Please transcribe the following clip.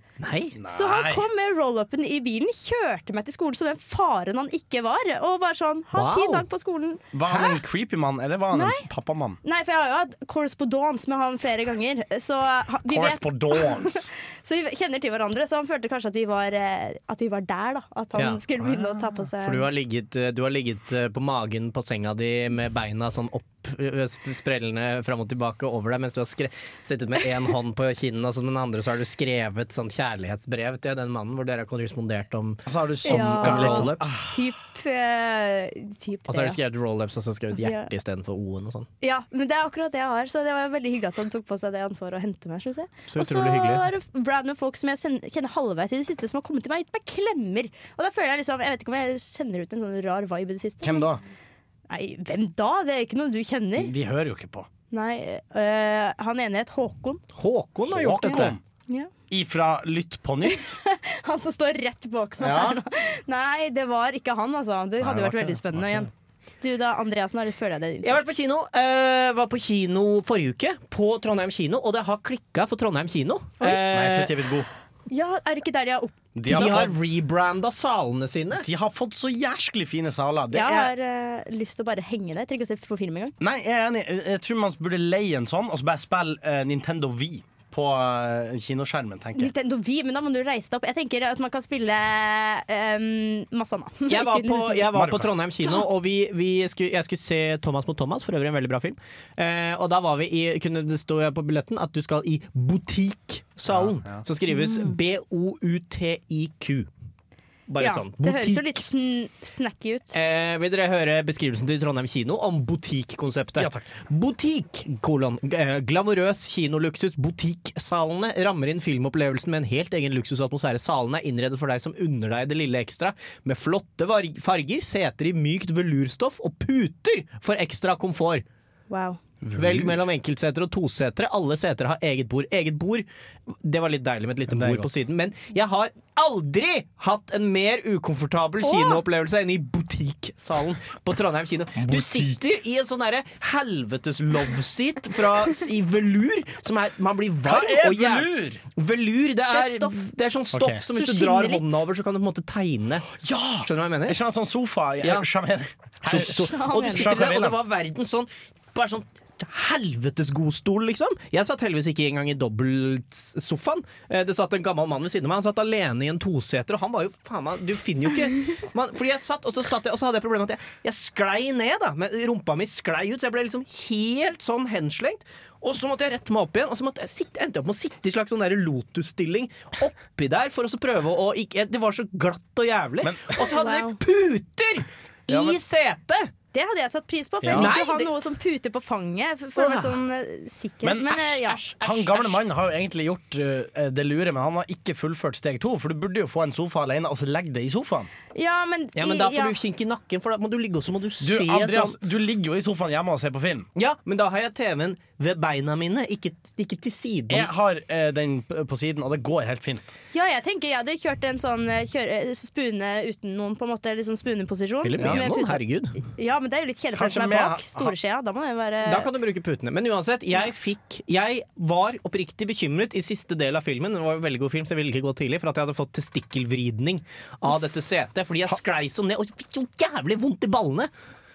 Nei! Så han Nei. kom med roll-upen i bilen, kjørte meg til skolen som den faren han ikke var. Og bare sånn Ha Wow. fin dag på skolen. Var han en creepy mann, eller var han en pappamann? Nei, for jeg har jo hatt korrespondans med han flere ganger. Så ha- vi, vet, Correspondence! så vi kjenner til hverandre. Så han følte kanskje at vi var, eh, at vi var der, da. At han Ja. Ah. Um, skulle begynne å ta på seg For du har ligget, eh, du har ligget eh, på magen på senga di med beina sånn opp sp sp- sprellende fram og tilbake over deg mens du har skre sittet med én hånd på kinnet, og så med den andre så har du skrevet sånn kjærlighetsbrev til den mannen hvor dere har korrespondert om Og så har du sånn Ah. Ja. gammel liksom. roll-ups. Typ, eh, typ Og så har det, du ja. skrevet roll-ups og så skrevet hjerte istedenfor O-en og sånn. ja, men det er akkurat det jeg har, så det var veldig hyggelig at han tok på seg det ansvaret og hentet meg. Synes jeg. Så og så utrolig hyggelig. er det f- random folk som jeg sen- kjenner halvveis i det siste, som har kommet til meg og gitt meg klemmer. Og da føler jeg liksom Jeg vet ikke om jeg sender ut en sånn rar vibe i det siste. Hvem da? Mm. Nei, hvem da? Det er ikke noen du kjenner. De hører jo ikke på. Nei, øh, han ene het Håkon. Håkon har gjort dette! Håkon ifra Lytt på nytt. Han som står rett bak meg Ja. her nå. Nei, det var ikke han, altså. det Det hadde jo var vært ikke veldig det. spennende igjen. Du da, Andreassen, har du- føler jeg det er din Jeg har vært på kino. eh, var på kino forrige uke, på Trondheim kino, og det har klikka for Trondheim kino. Nei, jeg synes Eh, de er blitt gode. Ja, er det ikke der de har opp... De de har, har fått, rebranda salene sine. de har fått så jæsklig fine saler. Det Jeg er har øh, lyst til å bare henge der. Jeg Trenger ikke å se på film engang. Nei, jeg er enig. Jeg- Jeg tror man burde leie en sånn, og så bare spille eh, Nintendo Wii på eh, kinoskjermen, tenker jeg. Nintendo Wii, men da må du reise deg opp. Jeg tenker at man kan spille øhm, masse annet. Jeg var på, jeg var Mario på Kart. Trondheim kino, og vi, vi skulle, jeg skulle se 'Thomas mot Thomas', for øvrig en veldig bra film. Eh, og da var vi i, kunne det stå på billetten at du skal i Butikksalen, Ja, ja. som skrives B-O-U-T-I-Q. Bare Mm. ja, sånn. Det høres jo Butikk. litt sn snacky ut. Eh, vil dere høre beskrivelsen til Trondheim kino om butikkonseptet? Ja, takk. Butikk, kolon. g- eh, Glamorøs kinoluksus. Butikksalene rammer inn filmopplevelsen med en helt egen luksusatmosfære. Salene er innredet for deg som unner deg det lille ekstra, med flotte var- farger, seter i mykt velurstoff og puter for ekstra komfort. Wow. Velg mellom enkeltseter og tosetere. Alle setere har eget bord. Eget bord, det var litt deilig med et lite Det er bord på godt. siden, men jeg har aldri hatt en mer ukomfortabel kinoopplevelse enn i butikksalen på Trondheim kino. Du sitter i en sånn derre helvetes love seat fra, i velur, som er Man blir Hva varm er og jæv- velur? Velur, det er, det er, stoff. sånn stoff Ok. som hvis Som du drar skinner litt. hånda over, så kan du på en måte tegne. Ja! Skjønner du hva jeg mener? Jeg skjønner sånn sofa. Jeg, Ja. sjaman- Her- Og du sitter der, og det var verden sånn Bare sånn helvetes god stol, liksom. Jeg satt heldigvis ikke engang i dobbeltsofaen. Eh, Det satt en gammel mann ved siden av meg. Han satt alene i en toseter, og han var jo faen meg Du finner jo ikke man, Fordi jeg satt, og så, satt jeg, og så hadde jeg problemet med at jeg, jeg sklei ned, da. Men rumpa mi sklei ut, så jeg ble liksom helt sånn henslengt. Og så måtte jeg rette meg opp igjen, og så måtte jeg sitte, endte jeg opp med å sitte i slags sånn der lotus-stilling oppi der for å så prøve å ikke Det var så glatt og jævlig. Men- og så hadde Wow. jeg puter! Ja, men- I setet! Det hadde jeg satt pris på, for Ja. jeg liker Nei, å ha det- noe som puter på fanget. For, for Åh. meg sånn eh, sikkerhet. Men Men, eh, ja. Han gamle mannen har jo egentlig gjort eh, det lure, men han har ikke fullført steg to. For du burde jo få en sofa alene og så legge det i sofaen. ja, men, Ja, men da får ja. du kink i nakken, for da må du ligge og så må du Du, se Andreas, sånn. du ligger jo i sofaen hjemme og ser på film. Ja, men da har jeg TV-en ved beina mine, ikke, ikke til siden. Jeg har eh, den p- på siden, og det går helt fint. Ja, jeg tenker jeg hadde kjørt en sånn eh, kjøre, eh, spune uten noen, på en måte. Litt sånn spuneposisjon. Til og med Med noen, pute- herregud. Ja, men det er jo litt kjedelig for den Kanskje som er med- bak. Storeskjea. Da må det være Da kan du bruke putene. Men uansett, jeg fikk Jeg var oppriktig bekymret i siste del av filmen. Det var en veldig god film, så jeg ville ikke gå tidlig, for at jeg hadde fått testikkelvridning av dette setet. Fordi jeg sklei så ned og fikk så jævlig vondt i ballene.